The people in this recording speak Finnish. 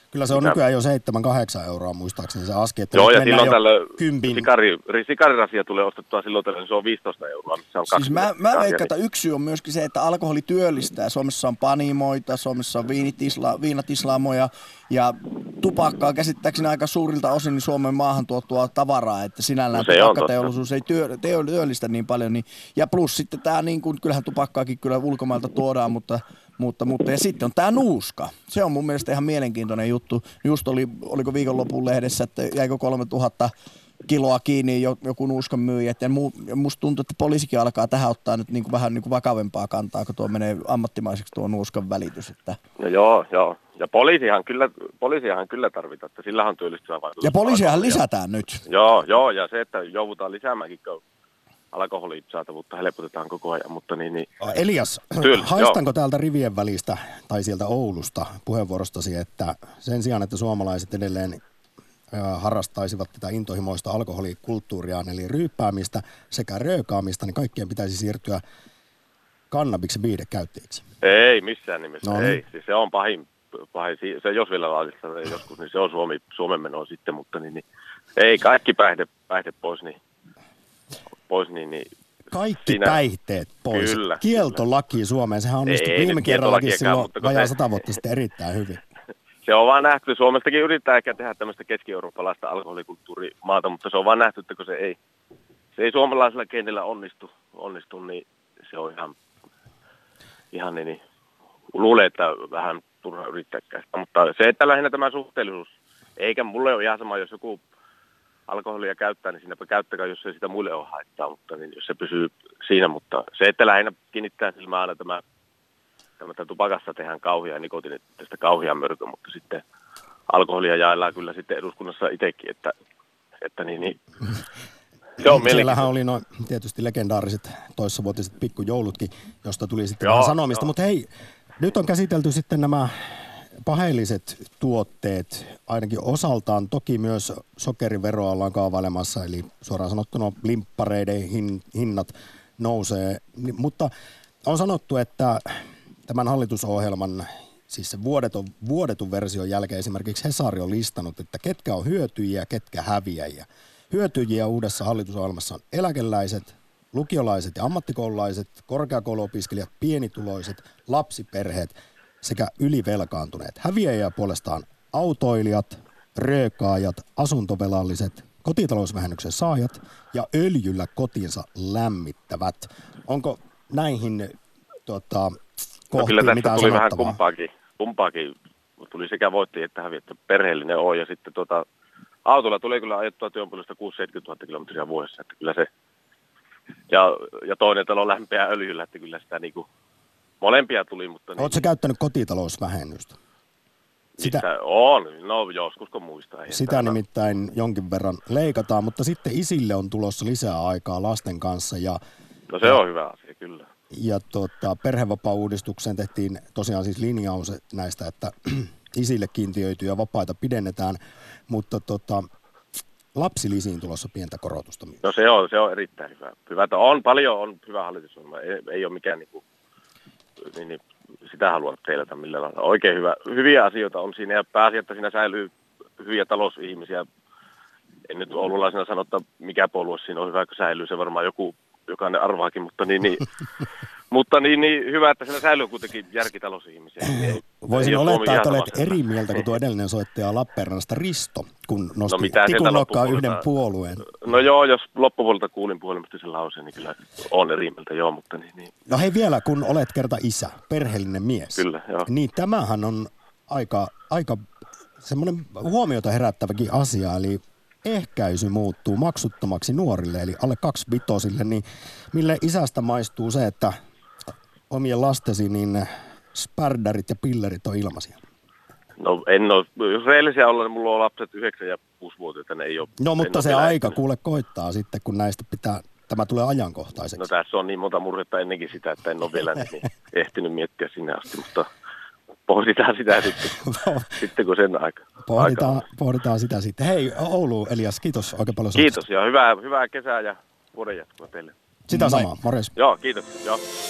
Kyllä se on Mitä- nykyään jo 7-8 euroa muistaakseni se aski. Että Joo, ja silloin kympin. sikari, sikarirasia tulee ostettua silloin tällöin, se on 15 euroa, missä on Siis mä, 20 mä veikkaan, että yksi syy on myöskin se, että alkoholi työllistää. Suomessa on panimoita, Suomessa on viinitisla, viinatislaamoja ja tupakkaa käsittääkseni aika suurilta osin niin Suomen maahan tuotua tavaraa, että sinällään No se tupakkateollisuus ei työ, työ, työllistä niin paljon. Niin, ja plus sitten tämä, niin kuin, kyllähän tupakkaakin kyllä ulkomailta tuodaan, mutta, mutta, mutta ja sitten on tämä nuuska. Se on mun mielestä ihan mielenkiintoinen juttu. Just oli, oliko viikonlopun lehdessä, että jäikö 3000 kiloa kiinni jo- joku nuuskan myyjä. Ja mu, ja musta tuntuu, että poliisikin alkaa tähän ottaa nyt niin kuin vähän niin kuin vakavempaa kantaa, kun tuo menee ammattimaiseksi tuo nuuskan välitys. Että. No joo, joo. Ja poliisihan kyllä, poliisihan kyllä tarvitaan, että sillä on työllistyvä vaikutus. Ja poliisiahan Alkoholia. lisätään nyt. Joo, joo, ja se, että joudutaan lisäämäänkin, kun alkoholin saatavuutta helpotetaan koko ajan, mutta niin, niin Elias, Kyllä, haistanko täältä rivien välistä tai sieltä Oulusta puheenvuorostasi, että sen sijaan, että suomalaiset edelleen harrastaisivat tätä intohimoista alkoholikulttuuria, eli ryyppäämistä sekä röökaamista, niin kaikkien pitäisi siirtyä kannabiksen viidekäyttäjiksi. ei missään nimessä, No niin. ei. Siis se on pahin, pahin, se jos vielä laadissa joskus, niin se on Suomi, Suomen meno sitten, mutta niin, niin ei kaikki päihde, päihde pois, niin, pois, niin, niin Kaikki Siinä- päihteet pois. Kyllä, Kieltolaki Suomeen, sehän onnistui Ei viime kerrallakin silloin vajaa sata vuotta sitten erittäin hyvin. se on vaan nähty, Suomestakin yrittää ehkä tehdä tämmöistä keski-eurooppalaista alkoholikulttuurimaata, mutta se on vaan nähty, että kun se ei, se ei suomalaisella kentillä onnistu, onnistu niin se on ihan, ihan niin, niin luulen, että vähän turha yrittääkään sitä. Mutta se, että lähinnä tämä suhteellisuus, eikä mulle ole ihan sama, jos joku alkoholia käyttää, niin siinäpä käyttäkää, jos ei sitä muille ole haittaa, mutta niin, jos se pysyy siinä, mutta se, että lähinnä kiinnittää silmään aina tämä, tämä että tupakassa tehdään kauhia ja nikotiinista kauhia mörkö, mutta sitten alkoholia jaellaan kyllä sitten eduskunnassa itsekin, että, että niin, niin se on Siellähän oli no, tietysti legendaariset toissavuotiset pikkujoulutkin, josta tuli sitten Joo, vähän sanomista. joo. Mutta hei, nyt on käsitelty sitten nämä paheelliset tuotteet, ainakin osaltaan toki myös sokeriveroa ollaan kaavailemassa, eli suoraan sanottuna limppareiden hin, hinnat nousee. Mutta on sanottu, että tämän hallitusohjelman, siis se vuodeton, vuodetun version jälkeen esimerkiksi Hesari on listannut, että ketkä on hyötyjiä ja ketkä häviäjiä. Hyötyjiä uudessa hallitusohjelmassa on eläkeläiset, lukiolaiset ja ammattikoululaiset, korkeakouluopiskelijat, pienituloiset, lapsiperheet sekä ylivelkaantuneet. Häviäjiä puolestaan autoilijat, röökaajat, asuntovelalliset, kotitalousvähennyksen saajat ja öljyllä kotinsa lämmittävät. Onko näihin tota, No kohtiin kyllä tästä mitään tuli vähän sanottavaa? kumpaakin, kumpaakin. Tuli sekä voitti että hävi, että perheellinen on. Ja sitten tuota, autolla tuli kyllä ajettua työn puolesta 6-70 000 kilometriä vuodessa. Että kyllä se, ja, ja toinen talo lämpeää öljyllä, että kyllä sitä niinku, molempia tuli, mutta niin, Oletko käyttänyt kotitalousvähennystä? Sitä, missä on, no joskus kun muistaa. Ei sitä täällä- nimittäin jonkin verran leikataan, mutta sitten isille on tulossa lisää aikaa lasten kanssa ja No se on hyvä asia, kyllä. Ja tota, perhevapaa-uudistukseen tehtiin tosiaan siis linjaus näistä, että isille kiintiöityjä vapaita pidennetään, mutta tota, lapsilisiin tulossa pientä korotusta myös. No se on, se on erittäin hyvä. hyvä on paljon, on hyvä hallitusohjelma. Ei, ei ole mikään niinku, niin, niin, sitä haluan teiltä millään lailla. Oikein hyvä, hyviä asioita on siinä ja pääasia, että siinä säilyy hyviä talousihmisiä. En nyt oululaisena sano, että mikä puolue siinä on hyvä, kun säilyy. Se varmaan joku, jokainen arvaakin, mutta niin, niin, mutta niin, niin hyvä, että siellä säilyy kuitenkin järkitalousihmisiä. Voisin olettaa, että olet eri mieltä kuin tuo edellinen soittaja Lappeenrannasta Risto, kun nosti No mitä tikun yhden puolueen. No joo, jos loppupuolelta kuulin puhelimesta sen lauseen, niin kyllä on eri mieltä, joo, mutta niin, niin No hei vielä, kun olet kerta isä, perheellinen mies. Kyllä, joo. Niin tämähän on aika, aika semmoinen huomiota herättäväkin asia, eli ehkäisy muuttuu maksuttomaksi nuorille, eli alle kaksivitosille, niin mille isästä maistuu se, että omien lastesi niin spärdärit ja pillerit on ilmaisia? No en ole, jos rehellisiä olla, niin mulla on lapset 9 ja 6-vuotiaita, ne ei ole. No mutta se aika ehtinyt. kuule koittaa sitten, kun näistä pitää, tämä tulee ajankohtaiseksi. No tässä on niin monta murhetta ennenkin sitä, että en ole vielä niin ehtinyt miettiä sinne asti, mutta pohditaan sitä sitten, sitten kun sen aika. Pohditaan, aika on. pohditaan sitä sitten. Hei Oulu, Elias, kiitos oikein paljon. Kiitos ja hyvää, hyvää kesää ja vuoden jatkoa teille. Sitä Moi. samaa, morjes. Joo, kiitos. Joo.